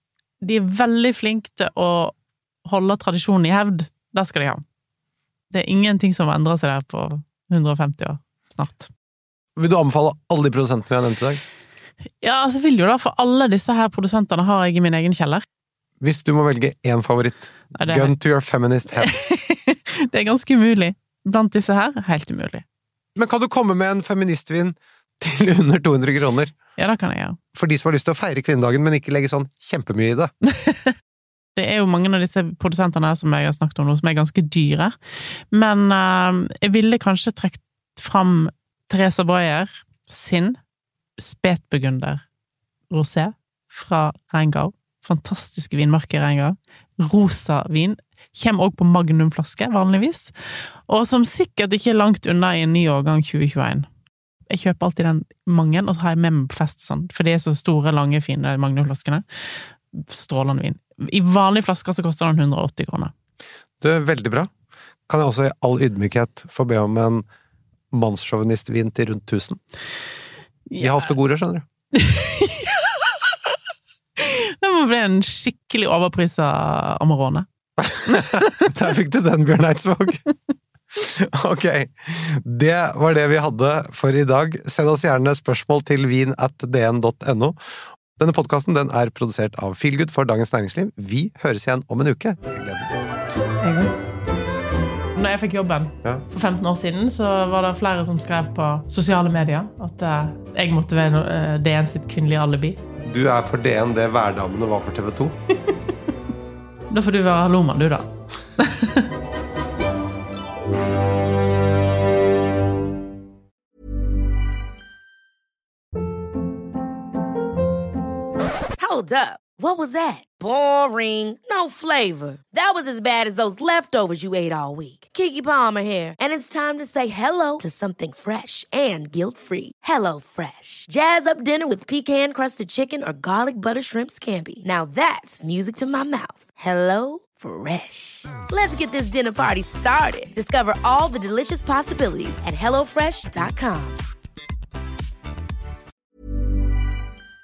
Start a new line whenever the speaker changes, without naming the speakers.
de er veldig flinke til å holde tradisjonen i hevd. Det skal de ha. Det er ingenting som endrer seg der på 150 år snart.
Vil du anbefale alle de produsentene vi har nevnt i dag?
Ja, altså vil jo da, for alle disse her produsentene har jeg i min egen kjeller.
Hvis du må velge én favoritt,
Nei, det,
gun to your feminist head.
det er ganske umulig. Blant disse her, helt umulig.
Men kan du komme med en feministvin til under 200 kroner?
Ja, det kan jeg gjøre.
For de som har lyst til å feire kvinnedagen, men ikke legge sånn kjempemye i det.
Det er jo mange av disse produsentene her som jeg har snakket om nå, som er ganske dyre. Men uh, jeg ville kanskje trukket fram Teresa Breyer sin spetburgunder rosé fra Reingau. Fantastiske vinmarker i Reingau. Rosa vin. Kommer også på magnumflaske, vanligvis. Og som sikkert ikke er langt unna i en ny årgang 2021. Jeg kjøper alltid den mange, og så har jeg med meg på fest og sånn, for de er så store, lange, fine magnumflaskene. Strålende vin. I vanlige flasker så koster den 180 kroner.
Du, veldig bra. Kan jeg også i all ydmykhet få be om en mannssjåvinistvin til rundt 1000? De har ofte gode, skjønner du.
Det må bli en skikkelig overprisa Amarone.
Der fikk du den, Bjørn Eidsvåg! Ok, det var det vi hadde for i dag. Send oss gjerne spørsmål til vin at dn.no. Denne podkasten den er produsert av Feelgood for Dagens Næringsliv. Vi høres igjen om en uke. Jeg gleder meg.
Når jeg fikk jobben
Ja.
for 15 år siden, så var det flere som skrev på sosiale medier at eh, jeg måtte være eh, DN sitt kvinnelige alibi.
Du er for DN det hverdamene var for TV 2.
Da får du være hallomann, du, da.
Hold up. What was that? Boring. No flavor. That was as bad as those leftovers you ate all week. Kiki Palmer here, and it's time to say hello to something fresh and guilt-free. Hello Fresh. Jazz up dinner with pecan-crusted chicken or garlic butter shrimp scampi. Now that's music to my mouth. Hello Fresh. Let's get this dinner party started. Discover all the delicious possibilities at hellofresh.com.